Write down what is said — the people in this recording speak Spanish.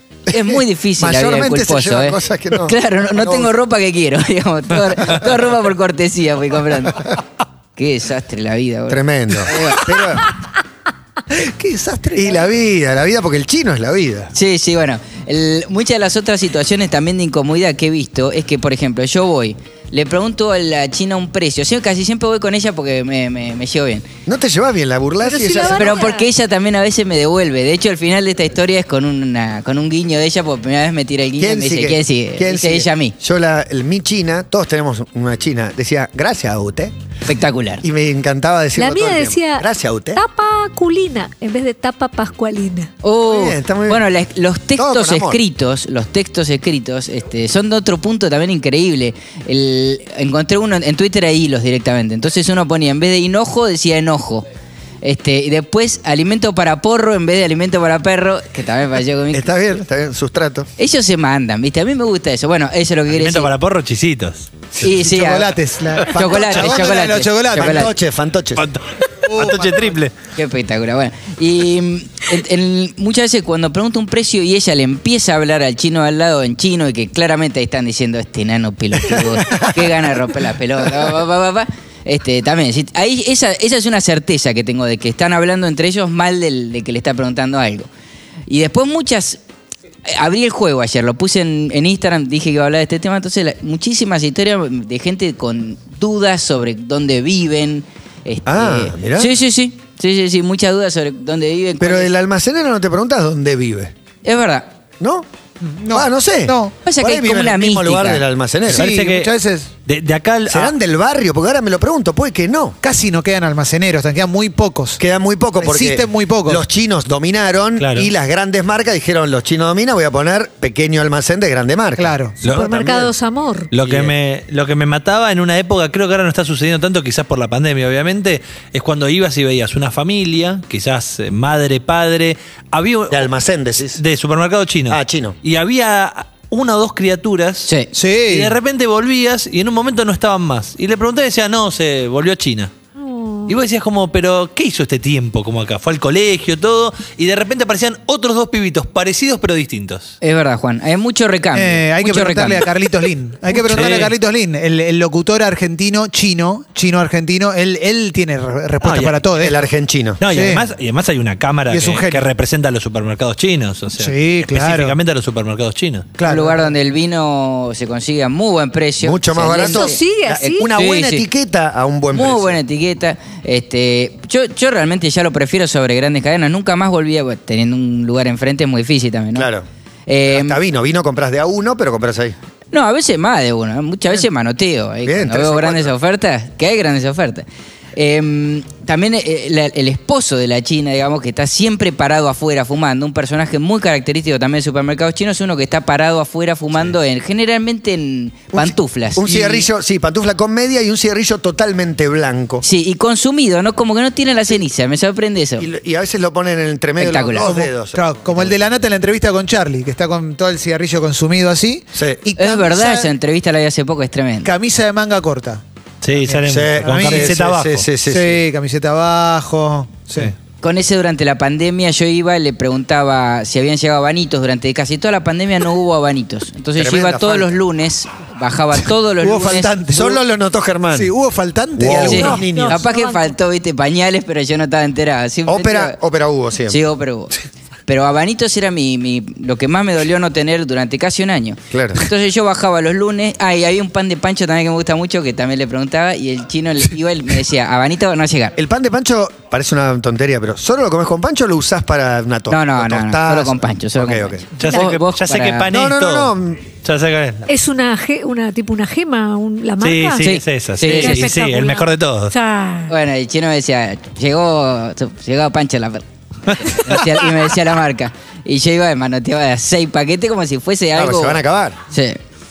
Es muy difícil la vida del Mayormente se culposo, llevan ¿eh? cosas que no- Claro, no, no no tengo uso. ropa que quiero, digamos. Toda, toda ropa por cortesía fui comprando. Qué desastre la vida, boludo. Tremendo. Pero- Qué desastre. Y la vida, la vida, porque el chino es la vida. Sí, sí, bueno. El- muchas de las otras situaciones también de incomodidad que he visto es que, por ejemplo, yo voy, le pregunto a la china un precio. Sí, casi siempre voy con ella porque me, me, me llevo bien. No te llevas bien, la burlás Pero y si ella la se- van- Pero Bárbara. porque ella también a veces me devuelve. De hecho, el final de esta historia es con una con un guiño de ella, por primera vez me tira el guiño y me dice, ¿quién sigue? ¿Quién dice sigue? ella a mí. Yo, la, el- mi china, todos tenemos una china, decía, gracias a usted. Espectacular. Y me encantaba decirlo La todo mía el tiempo. decía Gracias a usted. tapa culina en vez de tapa pascualina. Oh, muy bien, está muy bien. Bueno, la- los Todo textos con amor. escritos, los textos escritos, este, son de otro punto también increíble. El- encontré uno en en Twitter ahí los directamente. Entonces uno ponía, en vez de hinojo, decía enojo. Este, y después alimento para porro en vez de alimento para perro, que también pareció conmigo. Está bien, está bien, sustrato. Ellos se mandan, ¿viste? A mí me gusta eso. Bueno, eso es lo que quería Alimento decir. para porro, chisitos. Sí, sí, a- Chocolates. la- Chocolates, Fantoche, ¿dónde chocolates, están los chocolates? chocolates. Fantoches, fantoches. Panto- Pantoche triple. Qué espectacular. Bueno, y mm, en- en- muchas veces cuando pregunta un precio y ella le empieza a hablar al chino al lado en chino y que claramente ahí están diciendo este enano pelotudo, qué gana de romper la pelota, pa, pa, pa, pa, pa. Este, también, si- ahí esa, esa es una certeza que tengo de que están hablando entre ellos mal del, de que le está preguntando algo. Y después muchas... eh, Abrí el juego ayer, lo puse en, en Instagram, dije que iba a hablar de este tema, entonces la- muchísimas historias de gente con dudas sobre dónde viven. este, Ah, mirá. Sí, sí, sí. Sí, sí, sí, muchas dudas sobre dónde viven. Pero cuál es. el almacenero no te preguntas dónde vive, Es verdad. ¿no? No. Ah, no sé. No. Pasa que Por ahí hay vive como en una el mismo mística. lugar del almacenero. Sí, Parece que muchas veces. De, de acá al... ¿Serán a- del barrio? Porque ahora me lo pregunto, puede que no. Casi no quedan almaceneros, tan- quedan muy pocos. Queda muy poco porque Existen muy pocos. los chinos dominaron Claro. y las grandes marcas dijeron, los chinos dominan, voy a poner pequeño almacén de grande marca. Claro. Lo- Supermercados Amor. Lo que, me, lo que me mataba en una época, creo que ahora no está sucediendo tanto, quizás por la pandemia, obviamente, es cuando ibas y veías una familia, quizás eh, madre, padre, había De almacén, decís. de supermercado chino. Ah, chino. Y había una o dos criaturas. Sí. Sí. Y de repente volvías y en un momento no estaban más. Y le pregunté y decía, no, se volvió a China. Y vos decías como, pero ¿qué hizo este tiempo como acá? Fue al colegio, todo, y de repente aparecían otros dos pibitos parecidos pero distintos. Es verdad, Juan. Hay mucho recambio. Eh, hay que mucho preguntarle recambio. a Carlitos Lin. Hay que preguntarle Sí. a Carlitos Lin, el, el locutor argentino, chino, chino argentino, él, él tiene re- respuesta Ah, y- para todo. ¿eh? El argentino. No, y, Sí. además, y además hay una cámara Y es un que, genio. que representa a los supermercados chinos, o sea, Sí, claro. específicamente a los supermercados chinos. Claro. Un lugar donde el vino se consigue a muy buen precio. Mucho más Excelente. barato. ¿Eso sigue así? Una Sí, buena sí. etiqueta a un buen Muy precio. Ah, buena etiqueta. Este, yo, yo realmente ya lo prefiero sobre grandes cadenas. Nunca más volví a. bueno, Teniendo un lugar enfrente es muy difícil también, ¿no? Claro. Eh, Hasta vino. Vino compras de a uno, pero compras ahí. no, a veces más de uno. ¿eh? Muchas veces manoteo. ¿eh? Bien, Cuando tres veo o grandes cuatro. ofertas, que hay grandes ofertas. Eh, también eh, la- el esposo de la china, digamos, que está siempre parado afuera fumando. Un personaje muy característico también de supermercados chinos es uno que está parado afuera fumando en, generalmente en Un ci- pantuflas. Un Y- cigarrillo, sí, pantufla con media y un cigarrillo totalmente blanco. Sí, y consumido, ¿no? Como que no tiene la ceniza, me sorprende eso. Y, lo- y a veces lo ponen entre medio de los Espectacular. dos Como- dedos. claro, como el de la nata en la entrevista con Charlie, que está con todo el cigarrillo consumido así. Sí. Y Es camisa- verdad, esa entrevista la vi hace poco, es tremenda. Camisa de manga corta. Sí, salen Eh, Sí, con sí, camiseta sí, abajo. sí, sí, Sí, camiseta abajo. Sí. Sí. Con ese durante la pandemia yo iba y le preguntaba si habían llegado abanitos. Durante casi toda la pandemia no hubo abanitos. Entonces yo Tremenda iba todos falta. los lunes, bajaba todos los Hubo lunes. faltante. Solo lo notó Germán. Sí, hubo faltante y Wow. Sí. algunos No, niños. no. Capaz que banco. faltó, viste, pañales, pero yo no estaba enterada. Siempre Ópera, estaba- ópera hubo siempre. Sí, ópera hubo. Pero abanitos era mi, mi- lo que más me dolió no tener durante casi un año. Claro. Entonces yo bajaba los lunes. Ah, y había un pan de pancho también que me gusta mucho, que también le preguntaba. Y el chino le- iba y me decía, abanito no llega. El pan de pancho parece una tontería, pero ¿solo lo comes con pancho o lo usás para una torta? No, no, no, no, solo con pancho, solo con pancho. Ya sé, Vos- que, vos ya sé para- que pan No, es no, no, todo. no. Ya sé que- Es una, ge- una tipo una gema, un- la marca. Sí, sí, Sí. es esa. Sí, Sí, Qué sí, sí, espectacular. el mejor de todos. O sea, Bueno, el chino me decía, llegó, llegó Pancho la per-". Me decía- Y me decía la marca. Y yo iba y manoteaba de a seis paquetes como si fuese Claro, algo. pues se van a acabar. Sí.